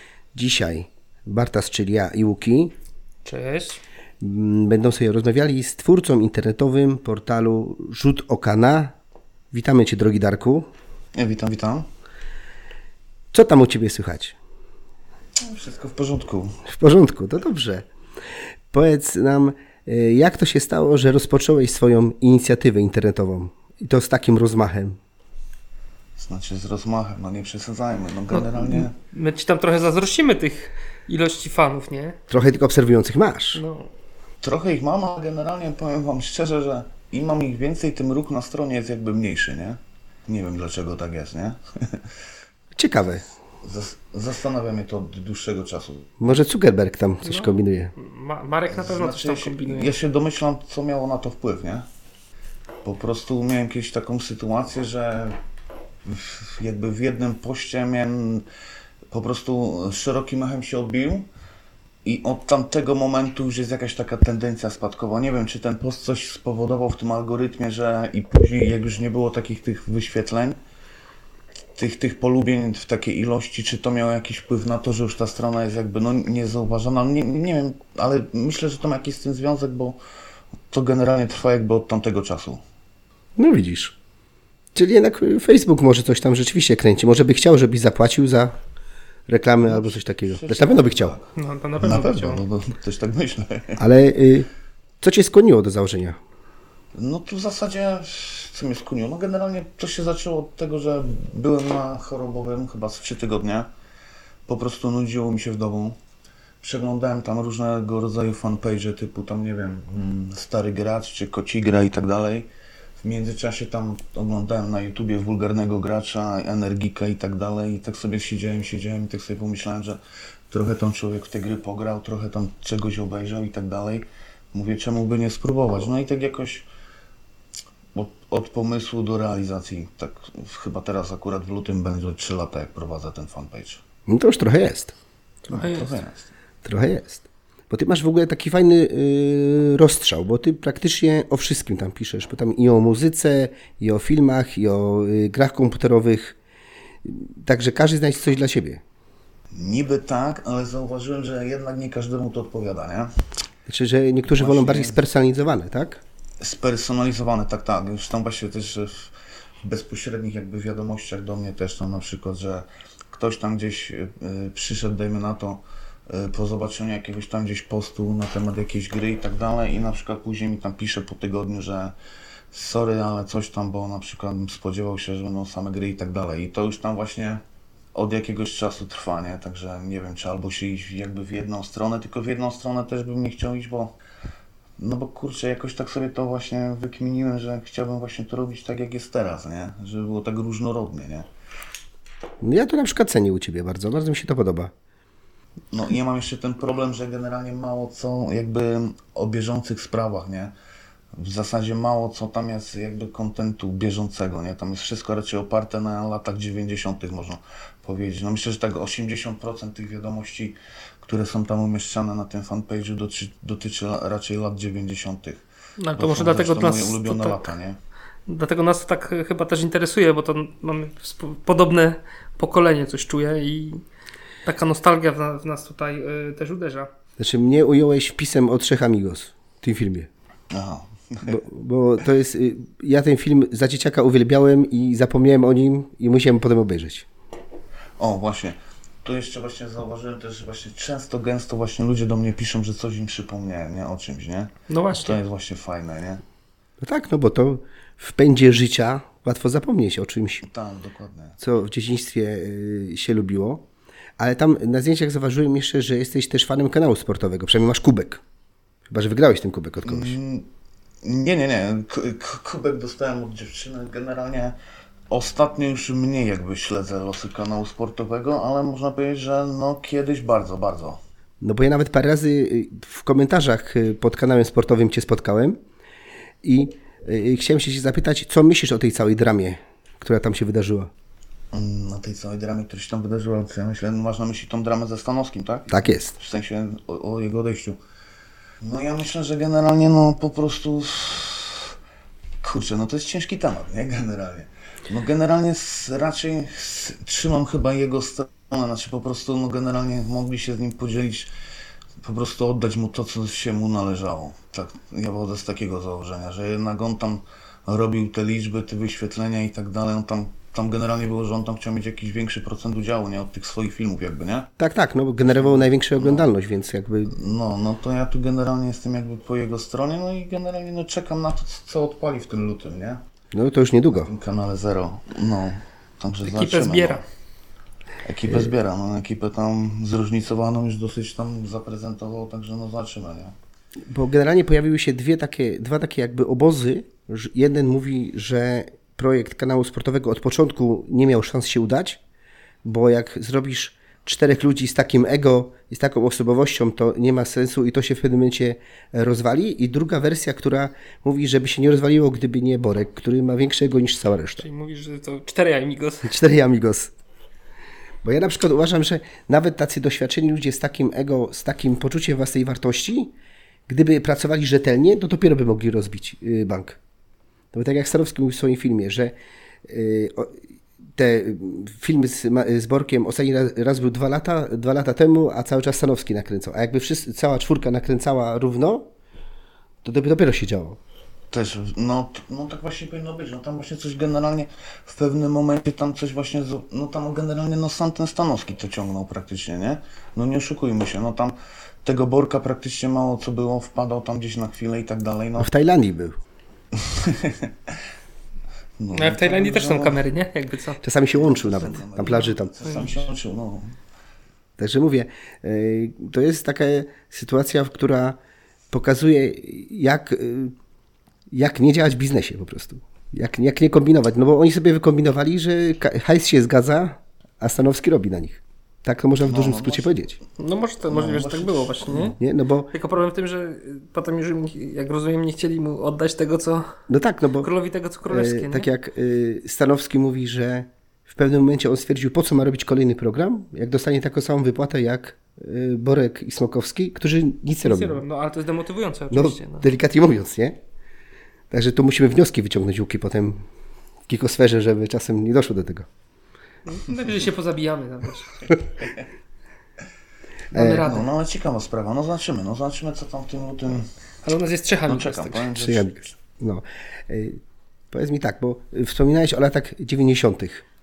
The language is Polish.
Dzisiaj Bartas, czyli ja i Łuki Cześć. m, będą sobie rozmawiali z twórcą internetowym portalu Rzut Oka na. Witamy Cię drogi Darku. Ja witam, witam. Co tam u Ciebie słychać? Wszystko w porządku. W porządku, to dobrze. Powiedz nam, y, jak to się stało, że rozpocząłeś swoją inicjatywę internetową i to z takim rozmachem? Znaczy z rozmachem, no nie przesadzajmy. No generalnie My ci tam trochę zazdrościmy tych ilości fanów, nie? Trochę tylko obserwujących masz. No. trochę ich mam, ale generalnie powiem wam szczerze, że im mam ich więcej, tym ruch na stronie jest jakby mniejszy, nie? Nie wiem dlaczego tak jest, nie? Ciekawe. Zas- Zastanawia mnie to od dłuższego czasu. Może Zuckerberg tam coś kombinuje. Ma- Marek na pewno coś Znaczy, tam ja się- kombinuje. Ja się domyślam, co miało na to wpływ, nie? Po prostu miałem kiedyś taką sytuację, że w- jakby w jednym poście miałem po prostu szerokim echem się odbił i od tamtego momentu już jest jakaś taka tendencja spadkowa. Nie wiem, czy ten post coś spowodował w tym algorytmie, że i później jak już nie było takich tych wyświetleń, tych, tych polubień w takiej ilości, czy to miało jakiś wpływ na to, że już ta strona jest jakby no, niezauważona? Nie, nie wiem, ale myślę, że to ma jakiś z tym związek, bo to generalnie trwa jakby od tamtego czasu. No widzisz. Czyli jednak y, Facebook może coś tam rzeczywiście kręci. Może by chciał, żebyś zapłacił za reklamy albo coś takiego. Znaczy na pewno by chciał. No, to na pewno, Na by pewno, chciał. no, no, też tak myślę. Ale y, co cię skłoniło do założenia? No tu w zasadzie, co mnie skuniło? No generalnie to się zaczęło od tego, że byłem na chorobowym chyba z trzy tygodnie. Po prostu nudziło mi się w domu. Przeglądałem tam różnego rodzaju fanpage typu tam, nie wiem, mm, Stary Gracz czy Kocigra i tak dalej. W międzyczasie tam oglądałem na YouTubie wulgarnego gracza, energika i tak dalej. I tak sobie siedziałem, siedziałem i tak sobie pomyślałem, że trochę tam człowiek w te gry pograł, trochę tam czegoś obejrzał i tak dalej. Mówię, czemu by nie spróbować? No i tak jakoś od, od pomysłu do realizacji, tak chyba teraz akurat w lutym będzie 3 lata, jak prowadzę ten fanpage. No to już trochę jest. Trochę No, jest. trochę jest. Trochę jest. Bo ty masz w ogóle taki fajny y, rozstrzał, bo ty praktycznie o wszystkim tam piszesz, bo tam i o muzyce, i o filmach, i o y, grach komputerowych. Także każdy znajdzie coś dla siebie. Niby tak, ale zauważyłem, że jednak nie każdemu to odpowiada, nie? Znaczy, że niektórzy wolą Właśnie. bardziej spersonalizowane, tak? Spersonalizowane, tak, tak. Już tam właśnie też w bezpośrednich jakby wiadomościach do mnie też tam na przykład, że ktoś tam gdzieś y, y, przyszedł, dajmy na to, y, po zobaczeniu jakiegoś tam gdzieś postu na temat jakiejś gry i tak dalej i na przykład później mi tam pisze po tygodniu, że sorry, ale coś tam, bo na przykład spodziewał się, że będą same gry i tak dalej. I to już tam właśnie od jakiegoś czasu trwa, nie? Także nie wiem, czy albo się iść jakby w jedną stronę, tylko w jedną stronę też bym nie chciał iść, bo no bo kurczę, jakoś tak sobie to właśnie wykminiłem, że chciałbym właśnie to robić tak jak jest teraz, nie? Żeby było tak różnorodnie, nie? No Ja to na przykład cenię u ciebie bardzo, bardzo mi się to podoba. No i ja mam jeszcze ten problem, że generalnie mało co jakby o bieżących sprawach, nie? W zasadzie mało co tam jest jakby kontentu bieżącego, nie? Tam jest wszystko raczej oparte na latach 90. można powiedzieć. No myślę, że tak 80% tych wiadomości, które są tam umieszczane na tym fanpage'u dotyczy, dotyczy la- raczej lat 90. No, ale to są może dlatego zresztą nas moje ulubione to tak- lata, nie? Dlatego nas to tak e, chyba też interesuje, bo to mamy sp- podobne pokolenie, coś czuję i taka nostalgia w, na, w nas tutaj e, też uderza. Znaczy, mnie ująłeś wpisem o trzech amigos w tym filmie. Aha. Bo, bo to jest. y, Ja ten film za dzieciaka uwielbiałem i zapomniałem o nim i musiałem potem obejrzeć. O, właśnie. Tu jeszcze właśnie zauważyłem też, że właśnie często, gęsto właśnie ludzie do mnie piszą, że coś im przypomniałem, nie? O czymś, nie? No To właśnie. jest właśnie fajne, nie? No tak, no bo to w pędzie życia łatwo zapomnieć o czymś, Tak, dokładnie. co w dzieciństwie y, się lubiło. Ale tam na zdjęciach zauważyłem jeszcze, że jesteś też fanem kanału sportowego. Przynajmniej masz kubek. Chyba, że wygrałeś ten kubek od kogoś. Nie, nie, nie. K- k- kubek dostałem od dziewczyny. Generalnie ostatnio już mniej jakby śledzę losy kanału sportowego, ale można powiedzieć, że no kiedyś bardzo, bardzo. No bo ja nawet parę razy y, w komentarzach y, pod kanałem sportowym Cię spotkałem i y, chciałem się cię zapytać, co myślisz o tej całej dramie, która tam się wydarzyła? mm, na tej całej dramie, która się tam wydarzyła. Ja myślę, no masz na myśli tą dramę ze Stanowskim, tak? Tak jest. W sensie o, o jego odejściu. No ja myślę, że generalnie no po prostu... Kurczę, no to jest ciężki temat, nie? Generalnie. No generalnie s- raczej s- trzymam chyba jego stronę, znaczy po prostu no generalnie mogli się z nim podzielić, po prostu oddać mu to, co się mu należało. Tak, ja wodę z takiego założenia, że jednak on tam robił te liczby, te wyświetlenia i tak dalej, on tam, tam generalnie było, że on tam chciał mieć jakiś większy procent udziału, nie? Od tych swoich filmów jakby, nie? Tak, tak, no bo generował największą oglądalność, więc jakby No, no to ja tu generalnie jestem jakby po jego stronie, no i generalnie no czekam na to, co odpali w tym lutym, nie? no to już niedługo. W tym kanale Zero. No, także Ekipę zobaczymy, zbiera. No. Ekipę zbiera, no ekipę tam zróżnicowaną już dosyć tam zaprezentował, także no zobaczymy, nie? Bo generalnie pojawiły się dwie takie, dwa takie jakby obozy. Ż- Jeden mówi, że projekt kanału sportowego od początku nie miał szans się udać, bo jak zrobisz czterech ludzi z takim ego i z taką osobowością, to nie ma sensu i to się w pewnym momencie rozwali. I druga wersja, która mówi, żeby się nie rozwaliło, gdyby nie Borek, który ma większego niż cała reszta. Czyli mówisz, że to cztery No, amigos. Cztery amigos. Bo ja na przykład uważam, że nawet tacy doświadczeni ludzie z takim ego, z takim poczuciem własnej wartości, gdyby pracowali rzetelnie, to dopiero by mogli rozbić y, bank. No bo tak jak Starowski mówił w swoim filmie, że y, o- te y, filmy z, Ma- z Borkiem ostatni raz, raz był dwa lata, dwa lata temu, a cały czas Stanowski nakręcał. A jakby wszyscy, cała czwórka nakręcała równo, to dopiero, dopiero się działo. Też, no, t- no tak właśnie powinno być, no tam właśnie coś generalnie w pewnym momencie tam coś właśnie, z- no tam generalnie no sam ten Stanowski to ciągnął praktycznie, nie? No nie oszukujmy się, no tam tego Borka praktycznie mało co było, wpadał tam gdzieś na chwilę i tak dalej, no. W Tajlandii był. No, No, a w Tajlandii też są no, kamery, nie? Jakby co? Czasami się łączył nawet na plaży tam. Sam się uczył, no. Także mówię, y, to jest taka sytuacja, w- która pokazuje, jak, y, jak nie działać w biznesie po prostu. Jak, jak nie kombinować. No bo oni sobie wykombinowali, że ka- hajs się zgadza, a Stanowski robi na nich. Tak to można w dużym no skrócie właśnie. powiedzieć. No może to, możliwe, że tak było właśnie, nie? Nie? No bo, Tylko problem w tym, że y, potem już, im- jak rozumiem, nie chcieli mu oddać tego, co no tak, no bo królowi tego, co królewskie, e, nie? tak jak y, Stanowski mówi, że w pewnym momencie on stwierdził, po co ma robić kolejny program, jak dostanie taką samą wypłatę jak y, Borek i Smokowski, którzy nic nie Nie robią. robią, No ale to jest demotywujące No, oczywiście. No. delikatnie mówiąc, nie? Także tu musimy wnioski wyciągnąć łuki potem w kikosferze, żeby czasem nie doszło do tego. No, Najwyżej się pozabijamy tam też. Mamy No, radę. no ale ciekawa sprawa, no zobaczymy, no zobaczymy co tam w tym lutym. Ale u nas jest trzech No amigos. czekam, tak. powiem, że... Przyjemnie. No. Y, Powiedz mi tak, bo wspominałeś o latach 90.